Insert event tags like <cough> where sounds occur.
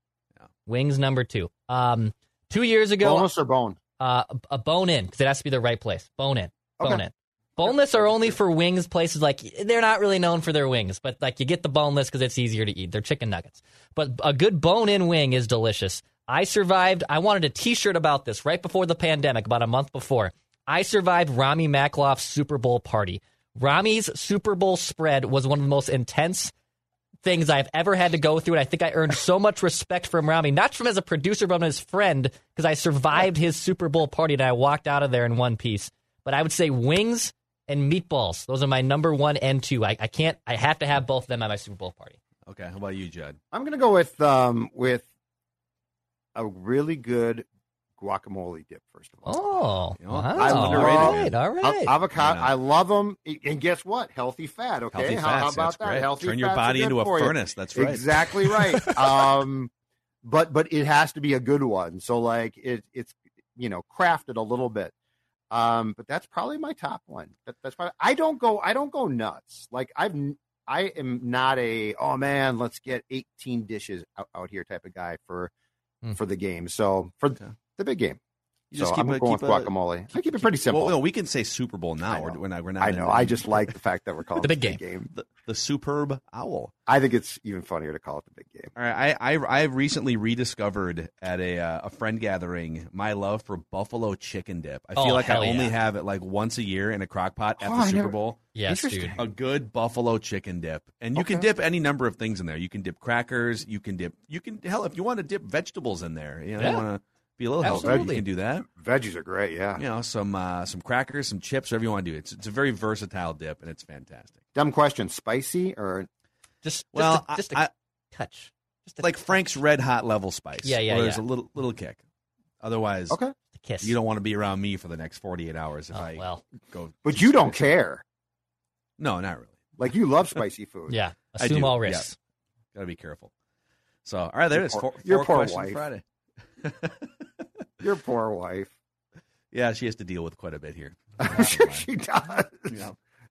Yeah. wings number two. Um, two years ago, Bonus or bone? uh, a- a bone in because it has to be the right place. Bone in, bone Okay. in. Boneless are only for wings places like they're not really known for their wings, but like you get the boneless because it's easier to eat. They're chicken nuggets. But a good bone in wing is delicious. I survived. I wanted a t shirt about this right before the pandemic, about a month before. I survived Rami Makloff's Super Bowl party. Rami's Super Bowl spread was one of the most intense things I've ever had to go through. And I think I earned so much respect from Rami, not from as a producer, but as friend, because I survived his Super Bowl party and I walked out of there in one piece. But I would say wings and meatballs. Those are my number one and two. I, I can't, I have to have both of them at my Super Bowl party. Okay, how about you, Judd? I'm gonna go with um with a really good guacamole dip. First of all, Oh, You know, wow. I all love- right, all Av- right. avocado. Yeah. I love them, and guess what? Healthy fat. Okay, Healthy how, how about that's that? great. Healthy Turn your fats body into a for you. furnace. That's right. Exactly right. <laughs> um, but but it has to be a good one. So like it it's you know crafted a little bit. Um, but that's probably my top one. That, that's probably I don't go I don't go nuts. Like I've I am not a oh man let's get 18 dishes out, out here type of guy for Hmm. for the game. So for Okay. the big game. You so just I'm keep a- going keep with a- guacamole. I keep it pretty simple. Well, no, we can say Super Bowl I now. know. We're, we're not. We're not I know. I just <laughs> like the fact that we're calling The big the game. the, the superb owl. I think it's even funnier to call it the big game. All right, I I, I recently rediscovered at a uh, a friend gathering my love for buffalo chicken dip. I feel Oh, like I hell only yeah. have it like once a year in a crock pot at Oh, the I Super never- Bowl. yes, dude. A good buffalo chicken dip, and you can dip any number of things in there. You can dip crackers. You can dip. You can hell if you want to dip vegetables in there. You know, Yeah. you want to be a little healthy. You Absolutely. can do that. Veggies are great. Yeah. You know, some uh, some crackers, some chips, whatever you want to do. It's it's a very versatile dip, and it's fantastic. Dumb question. Spicy or Just, Well, just a, just a I- I- touch. Just a like Frank's Red Hot level spice. Yeah, yeah, where There's yeah. a little little kick. Otherwise, okay? kiss. you don't want to be around me for the next 48 hours if Oh, I well, go. But you don't care. No, not really. Like you love spicy food. yeah. I Assume do, all yeah. risks. Got to be careful. So, all right, there it is. Your Four, poor- your four poor question wife. Friday. <laughs> Your poor wife. Yeah, she has to deal with quite a bit here. <laughs> I'm sure she does. Yeah.